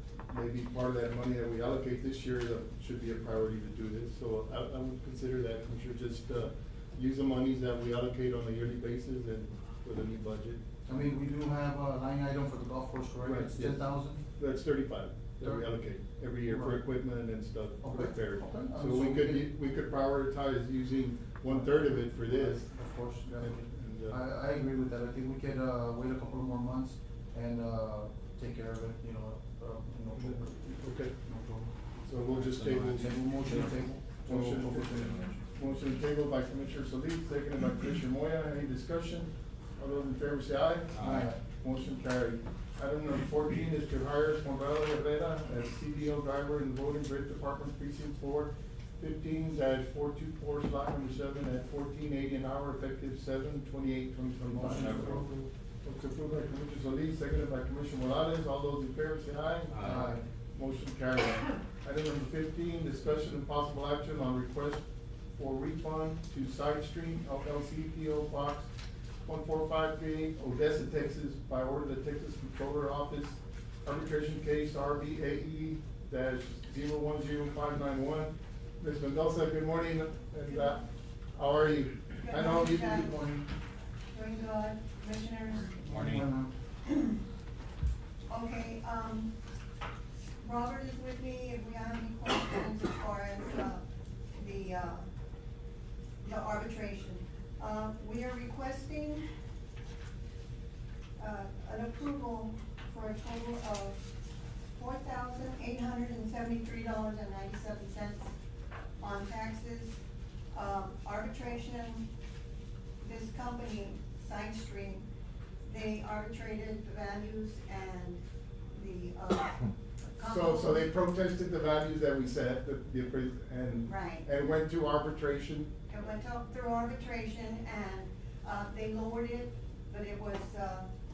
maybe part of that money that we allocate this year uh, should be a priority to do this. So I, I would consider that, we should just, uh, use the monies that we allocate on a yearly basis and for the new budget. I mean, we do have a line item for the golf course, correct? Right, It's yes. ten thousand? That's thirty-five that we Thir- allocate every year for Right. equipment and stuff Okay, repaired. okay. Uh, So so we we could, can- u- we could prioritize using one-third of it for this. Of course, And- definitely. and, uh, I, I agree with that. I think we could, uh, wait a couple more months and, uh, take care of it, you know, uh, in October. Okay. In October. So we'll just table. Table motion, table. Motion Motion tabled by Commissioner Solis, seconded by Commissioner Moya. Any discussion? All those in favor say aye. Aye. Motion carried. Item number fourteen is to hire Morel Rivera as CDL driver in Road and Bridge Department Precinct Four, fifteen dash four two four, slot number seven, at fourteen eighty an hour, effective seven twenty-eight, twenty twenty-one. Motion approved. Motion approved by Commissioner Solis, seconded by Commissioner Morales. All those in favor say Aye. aye. Aye. Motion carried. Item number fifteen, discussion and possible action on request for refund to Side Stream LLC PO Box one four five three, Odessa, Texas, by order of the Texas Controller Office, arbitration case RBAE E dash zero one zero five nine one. Ms. Mendoza, good morning, and, uh, how are you? I know you, Good you, Morning. Very good, commissioners. Morning. Okay, um, Robert is with me, if we have any questions as far as, uh, the, uh, the arbitration. Uh, we are requesting, uh, an approval for a total of four thousand eight hundred and seventy-three dollars and ninety-seven cents on taxes. Um, arbitration this company, Side Stream, they arbitrated the values and the, uh. so, so they company- protested the values that we set, the, the, appra- and. Right. And went to arbitration. It went up through arbitration and, uh, they lowered it, but it was, uh,